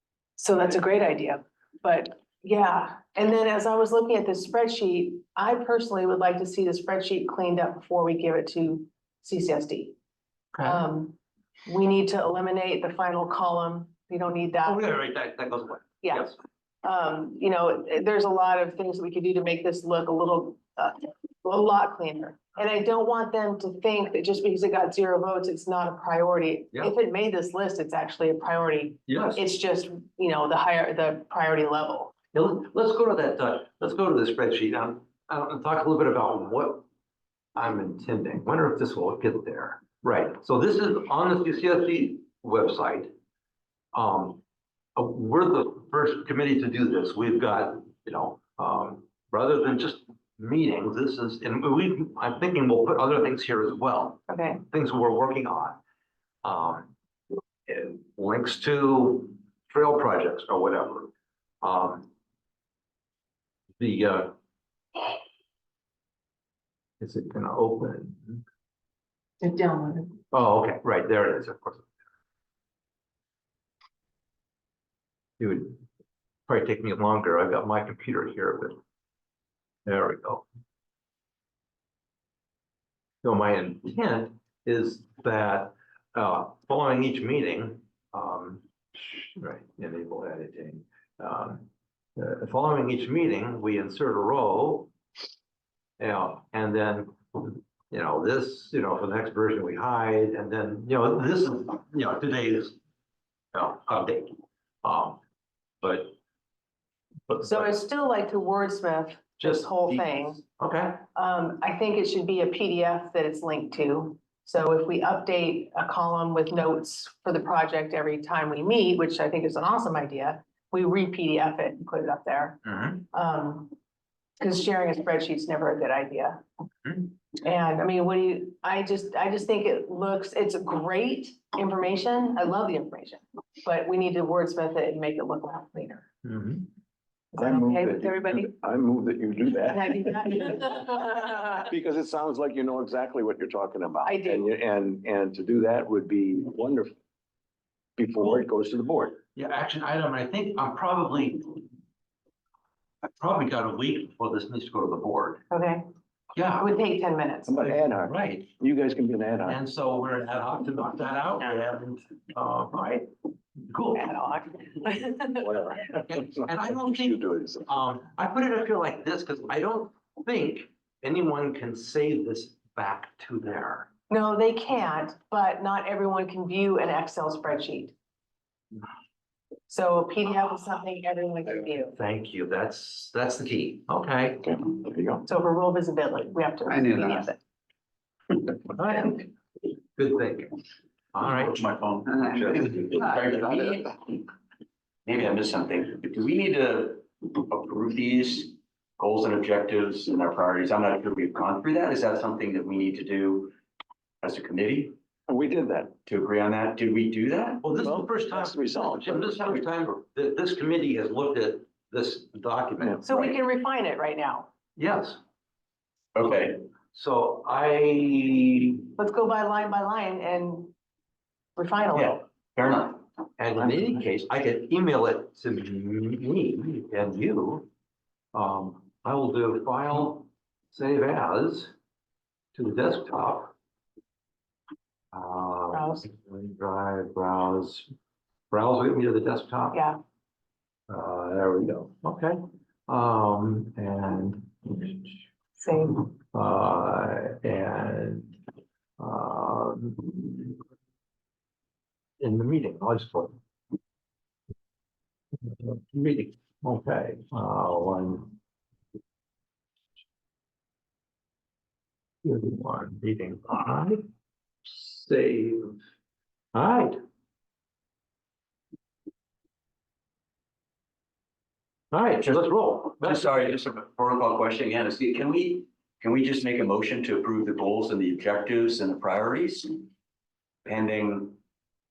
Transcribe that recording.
so that's a great idea, but yeah, and then as I was looking at this spreadsheet, I personally would like to see the spreadsheet cleaned up before we give it to CCSD. Okay. Um, we need to eliminate the final column. We don't need Oh, that. yeah, right, that, that goes away. Yeah. Yes. Um, you know, there's a lot of things that we could do to make this look a little, uh, a lot cleaner. And I don't want them to think that just because it got zero votes, it's not a priority. Yeah. If it made this list, it's actually a priority. Yes. It's just, you know, the higher, the priority level. Now, let- let's go to that, uh, let's go to the spreadsheet um, uh, and talk a little bit about what I'm intending. Wonder if this will get there. Right, so this is on the CCSD E website. Um, uh, we're the first committee to do this. We've got, you know, um, rather than just meetings, this is, and we, I'm thinking we'll put other things here as well Okay. things we're working on. Um, and links to trail projects or whatever. Um. The, uh. Is it gonna open? Oh, okay, right, there it is, of course. It would probably take me longer. I've got my computer here, but there we go. So my intent is that, uh, following each meeting, um, right, enable editing. um, Uh, following each meeting, we insert a row. You know, and then, you know, this, you know, for the next version we hide, and then, you know, this is, you know, today's. You know, update, um, but. but- So I still like to wordsmith this just whole the- thing. Okay, Um, I think it should be a PDF that it's linked to. So if we update a column with notes for the project every time we meet, which I think is an awesome idea, we re-PDF it and put it up there. mhm, Um, because sharing a spreadsheet's never a good idea. Mhm. And I mean, what do you, I just, I just think it looks, it's great information. I love the information. But we need to wordsmith it and make it look a lot cleaner. mhm. Is I that move okay that with you- everybody? I move that you do Can I that, do that? because it sounds like you know exactly what you're talking about. I do. And you- And, and to do that would be wonderful before it goes to the board. Yeah, action item, I think I'm probably. I've probably got a week before this needs to go to the board. Okay, Yeah, it would take ten minutes. I'm an ad hoc, right. you guys can be an ad hoc. And so we're ad hoc to knock that out and, uh, right, cool. Ad hoc. Whatever. And I don't You think, do it. so. um, I put it up here like this because I don't think anyone can save this back to there. No, they can't, but not everyone can view an Excel spreadsheet. So PDF is something everyone can view. Thank you. That's, that's the key. Okay. Okay, there you go. So for rule visibility, we have to. I knew that. PDF it. Good thinking. All right. My phone. Uh, Sure. Uh, Maybe I missed something. Do we need to approve these goals and objectives and our priorities? I'm not sure we've gone through that. Is that something that we need to do as a committee And we did that. to agree on that? Did we do that? Well, this is the Well, first time. that's the result. Jim, this is the first time that this committee has looked at this document. So we can refine it right now. Yes, Okay, so I, Let's go by line by line and refine a yeah, little. fair enough. and in any case, I could email it to me and you. Um, I will do file, save as to the desktop. Uh, Browse. Drive, browse, browse with me to the desktop. Yeah, Uh, there we go. Okay. Um, and same. Uh, and, um, in the meeting, I'll just put. Meeting, okay, uh, one. Here's One meeting, all right, save, all right. All right, so let's roll. I'm sorry, just a protocol question again. Is- Can we, can we just make a motion to approve the goals and the objectives and the priorities? Pending